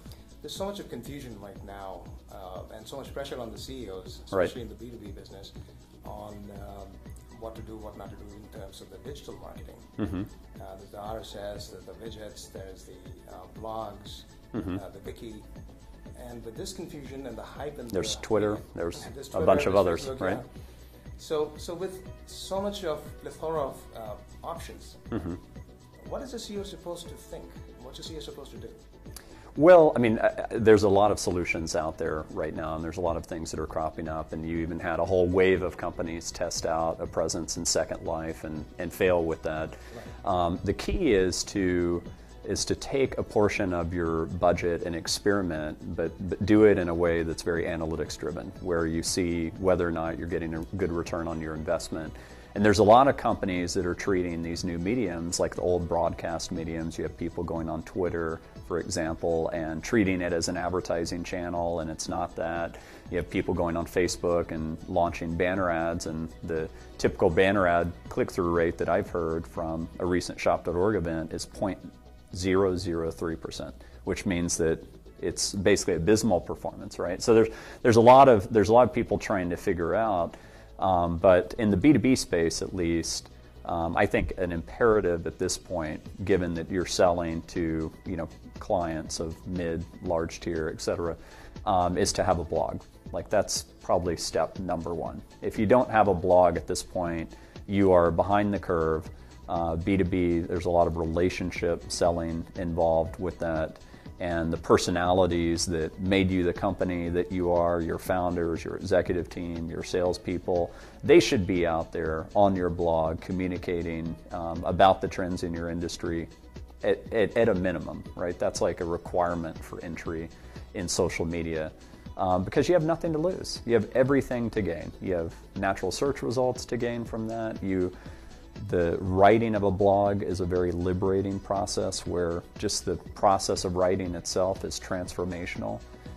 there's so much of confusion right now, uh, and so much pressure on the CEOs, Right. especially in the B2B business, on um, what to do, what not to do in terms of the digital marketing. Mm-hmm. Uh, there's the RSS, there's the widgets, there's the uh, blogs, Mm-hmm. uh, the wiki, and with this confusion and the hype and There's the, Twitter, there's there's a bunch of others, Facebook, right? yeah. So, so with so much of plethora of uh, options, Mm-hmm. what is a CEO supposed to think? What's a CEO supposed to do? Well, I mean, uh, uh, there's a lot of solutions out there right now, and there's a lot of things that are cropping up. And you even had a whole wave of companies test out a presence in Second Life and, and fail with that. Um, the key is to is to take a portion of your budget and experiment, but, but do it in a way that's very analytics driven, where you see whether or not you're getting a good return on your investment. And there's a lot of companies that are treating these new mediums, like the old broadcast mediums. You have people going on Twitter, for example, and treating it as an advertising channel, and it's not that. You have people going on Facebook and launching banner ads, and the typical banner ad click through rate that I've heard from a recent shop.org event is 0.003%, which means that it's basically abysmal performance, right? So there's there's a lot of there's a lot of people trying to figure out, um, but in the B2B space at least, um, I think an imperative at this point, given that you're selling to you know clients of mid, large tier, et cetera, um, is to have a blog. Like that's probably step number one. If you don't have a blog at this point, you are behind the curve. Uh, B2B, there's a lot of relationship selling involved with that. And the personalities that made you the company that you are, your founders, your executive team, your salespeople, they should be out there on your blog communicating um, about the trends in your industry at, at, at a minimum, right? That's like a requirement for entry in social media. Um, because you have nothing to lose. You have everything to gain. You have natural search results to gain from that. You, the writing of a blog is a very liberating process where just the process of writing itself is transformational.